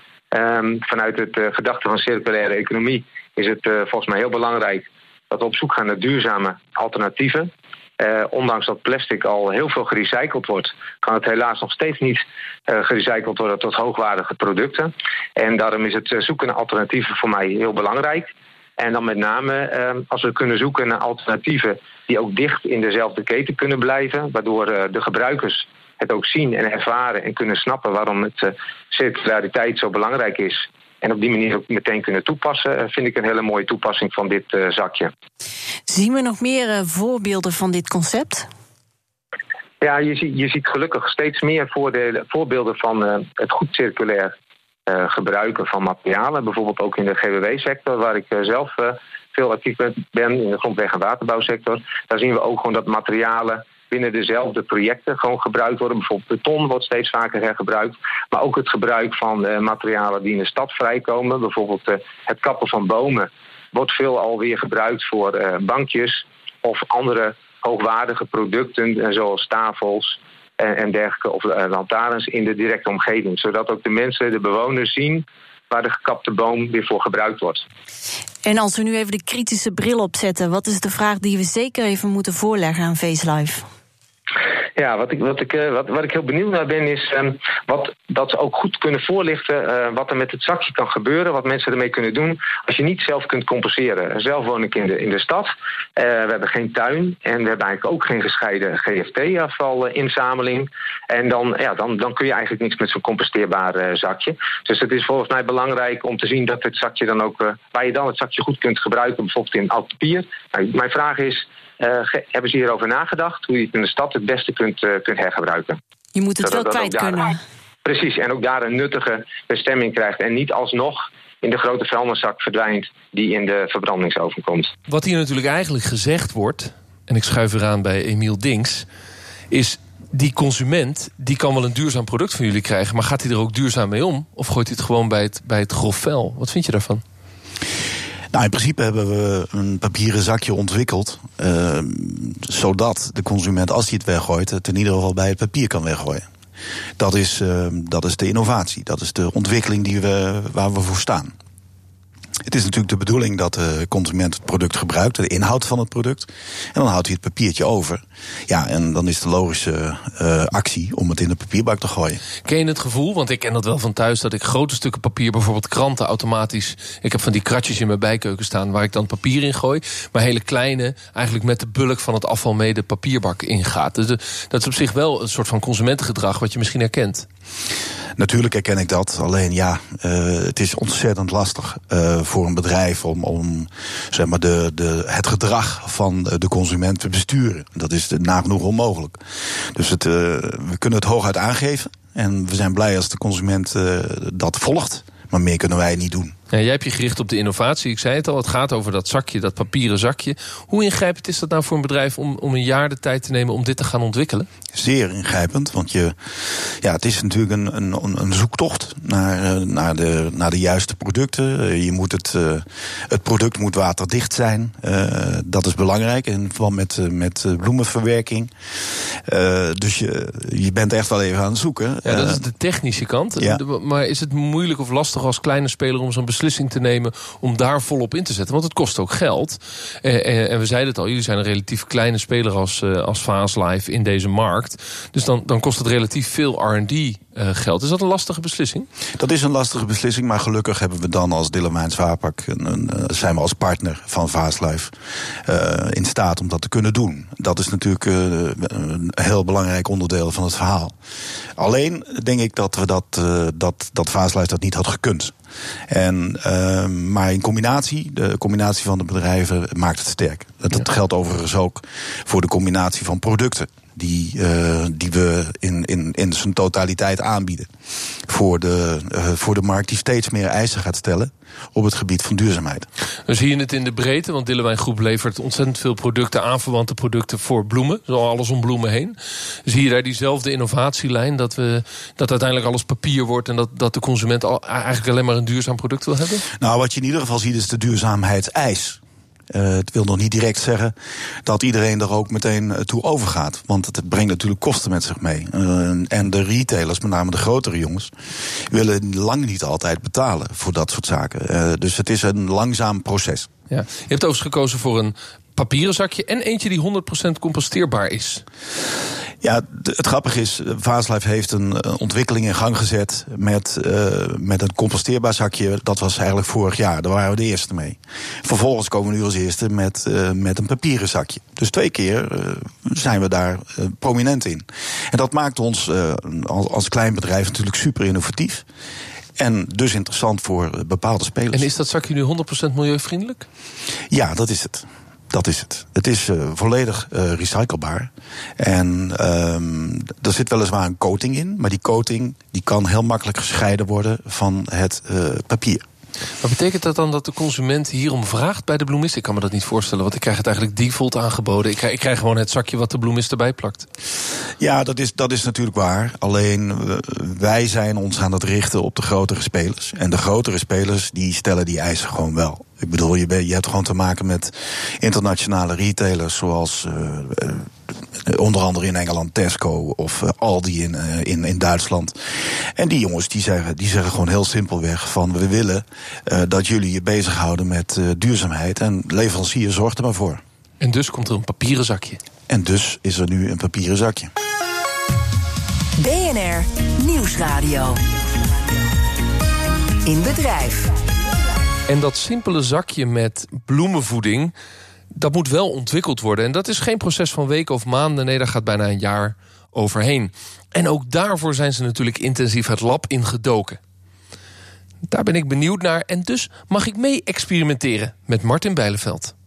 Um, vanuit het uh, gedachte van circulaire economie is het uh, volgens mij heel belangrijk dat we op zoek gaan naar duurzame alternatieven. Uh, ondanks dat plastic al heel veel gerecycled wordt, kan het helaas nog steeds niet uh, gerecycled worden tot hoogwaardige producten. En daarom is het zoeken naar alternatieven voor mij heel belangrijk. En dan met name uh, als we kunnen zoeken naar alternatieven die ook dicht in dezelfde keten kunnen blijven, waardoor de gebruikers het ook zien en ervaren en kunnen snappen waarom het circulariteit zo belangrijk is. En op die manier ook meteen kunnen toepassen, vind ik een hele mooie toepassing van dit zakje. Zien we nog meer uh, voorbeelden van dit concept? Ja, je ziet, je ziet gelukkig steeds meer voordelen, voorbeelden van uh, het goed circulair gebruiken van materialen. Bijvoorbeeld ook in de GWW-sector, waar ik zelf veel actief ben, in de grondweg- en waterbouwsector. Daar zien we ook gewoon dat materialen binnen dezelfde projecten gewoon gebruikt worden. Bijvoorbeeld beton wordt steeds vaker hergebruikt. Maar ook het gebruik van materialen die in de stad vrijkomen. Bijvoorbeeld het kappen van bomen wordt veel alweer gebruikt voor uh, bankjes of andere hoogwaardige producten, zoals tafels en, en dergelijke, of lantaarns in de directe omgeving. Zodat ook de mensen, de bewoners zien waar de gekapte boom weer voor gebruikt wordt. En als we nu even de kritische bril opzetten, wat is de vraag die we zeker even moeten voorleggen aan FaceLife? Ja, wat ik, wat, ik, eh, wat, wat ik heel benieuwd naar ben, is um, wat, dat ze ook goed kunnen voorlichten uh, wat er met het zakje kan gebeuren, wat mensen ermee kunnen doen als je niet zelf kunt compenseren. Zelf woon ik in de, in de stad. Uh, we hebben geen tuin en we hebben eigenlijk ook geen gescheiden GFT-afvalinzameling. En dan, ja, dan, dan kun je eigenlijk niks met zo'n composteerbaar zakje. Dus het is volgens mij belangrijk om te zien dat het zakje dan ook, waar je dan het zakje goed kunt gebruiken, bijvoorbeeld in oud papier. Nou, mijn vraag is. Hebben ze hierover nagedacht hoe je het in de stad het beste kunt, uh, kunt hergebruiken? Je moet het Zodat wel kwijt kunnen. Precies, en ook daar een nuttige bestemming krijgt. En niet alsnog in de grote vuilniszak verdwijnt die in de verbrandingsoven komt. Wat hier natuurlijk eigenlijk gezegd wordt, en ik schuif eraan bij Emiel Dinks, is die consument die kan wel een duurzaam product van jullie krijgen, maar gaat hij er ook duurzaam mee om? Of gooit hij het gewoon bij het, bij het grof vuil? Wat vind je daarvan? Nou, in principe hebben we een papieren zakje ontwikkeld. Uh, zodat de consument, als hij het weggooit, het in ieder geval bij het papier kan weggooien. Dat is, uh, dat is de innovatie, dat is de ontwikkeling die we, waar we voor staan. Het is natuurlijk de bedoeling dat de consument het product gebruikt, de inhoud van het product. En dan houdt hij het papiertje over. Ja, en dan is de logische uh, actie om het in de papierbak te gooien. Ken je het gevoel, want ik ken dat wel van thuis, dat ik grote stukken papier, bijvoorbeeld kranten, automatisch. Ik heb van die kratjes in mijn bijkeuken staan waar ik dan papier in gooi. Maar hele kleine, eigenlijk met de bulk van het afval mee de papierbak ingaat. Dus dat is op zich wel een soort van consumentengedrag wat je misschien herkent. Natuurlijk herken ik dat. Alleen ja, uh, het is ontzettend lastig uh, voor een bedrijf om, om zeg maar de, de, het gedrag van de consument te besturen. Dat is nagenoeg onmogelijk. Dus het, uh, we kunnen het hooguit aangeven. En we zijn blij als de consument dat volgt. Maar meer kunnen wij niet doen. Jij hebt je gericht op de innovatie. Ik zei het al, het gaat over dat zakje, dat papieren zakje. Hoe ingrijpend is dat nou voor een bedrijf om, om een jaar de tijd te nemen om dit te gaan ontwikkelen? Zeer ingrijpend, want je, ja, het is natuurlijk een, een, een zoektocht naar, eh, naar, de, naar de juiste producten. Eh, je moet het, uh, het product moet waterdicht zijn. Uh, dat is belangrijk in verband met, met bloemenverwerking. Uh, dus je, je bent echt wel even aan het zoeken. Ja, dat is de technische kant. Ja. Maar is het moeilijk of lastig als kleine speler om zo'n beslissing te nemen om daar volop in te zetten. Want het kost ook geld. En, en we zeiden het al, jullie zijn een relatief kleine speler als, als Fast Life in deze markt. Dus dan, dan kost het relatief veel R&D geld. Is dat een lastige beslissing? Dat is een lastige beslissing, maar gelukkig hebben we dan als Dillemijns Vaarpak... Een, een, zijn we als partner van Vaaslife uh, in staat om dat te kunnen doen. Dat is natuurlijk een heel belangrijk onderdeel van het verhaal. Alleen denk ik dat, we dat, dat, dat Vaaslife dat niet had gekund. En, uh, maar in combinatie, de combinatie van de bedrijven maakt het sterk. Dat, dat geldt overigens ook voor de combinatie van producten die, uh, die we in, in, in zijn totaliteit aanbieden. Voor de, uh, voor de markt die steeds meer eisen gaat stellen op het gebied van duurzaamheid. Dan zie je het in de breedte, want Dillewijn Groep levert ontzettend veel producten, aanverwante producten voor bloemen, zo alles om bloemen heen. Zie je daar diezelfde innovatielijn, dat, we, dat uiteindelijk alles papier wordt en dat, dat de consument al, eigenlijk alleen maar een duurzaam product wil hebben? Nou, wat je in ieder geval ziet is de duurzaamheidseis. Uh, het wil nog niet direct zeggen dat iedereen er ook meteen toe overgaat. Want het brengt natuurlijk kosten met zich mee. Uh, en de retailers, met name de grotere jongens, willen lang niet altijd betalen voor dat soort zaken. Dus het is een langzaam proces. Ja. Je hebt overigens gekozen voor een papieren zakje en eentje die 100% composteerbaar is. Ja, het grappige is, Vaaslife heeft een ontwikkeling in gang gezet met, uh, met een composteerbaar zakje. Dat was eigenlijk vorig jaar, daar waren we de eerste mee. Vervolgens komen we nu als eerste met, uh, met een papieren zakje. Dus twee keer uh, zijn we daar prominent in. En dat maakt ons als, als klein bedrijf natuurlijk super innovatief. En dus interessant voor bepaalde spelers. En is dat zakje nu 100% milieuvriendelijk? Ja, dat is het. Dat is het. Het is uh, volledig uh, recyclebaar. En um, er zit weliswaar een coating in, maar die coating die kan heel makkelijk gescheiden worden van het uh, papier. Maar betekent dat dan dat de consument hierom vraagt bij de bloemist? Ik kan me dat niet voorstellen, want ik krijg het eigenlijk default aangeboden. Ik krijg, ik krijg gewoon het zakje wat de bloemist erbij plakt. Ja, dat is, dat is natuurlijk waar. Alleen wij zijn ons aan het richten op de grotere spelers. En de grotere spelers die stellen die eisen gewoon wel. Ik bedoel, je, ben, je hebt gewoon te maken met internationale retailers zoals uh, uh, onder andere in Engeland Tesco of uh, Aldi in, in, in Duitsland. En die jongens die zeggen, die zeggen gewoon heel simpelweg van we willen dat jullie je bezighouden met duurzaamheid en leverancier zorgt er maar voor. En dus komt er een papieren zakje. En dus is er nu een papieren zakje. BNR Nieuwsradio. In bedrijf. En dat simpele zakje met bloemenvoeding, dat moet wel ontwikkeld worden. En dat is geen proces van weken of maanden. Nee, daar gaat bijna een jaar overheen. En ook daarvoor zijn ze natuurlijk intensief het lab ingedoken. Daar ben ik benieuwd naar. En dus mag ik mee experimenteren met Martin Bijleveld.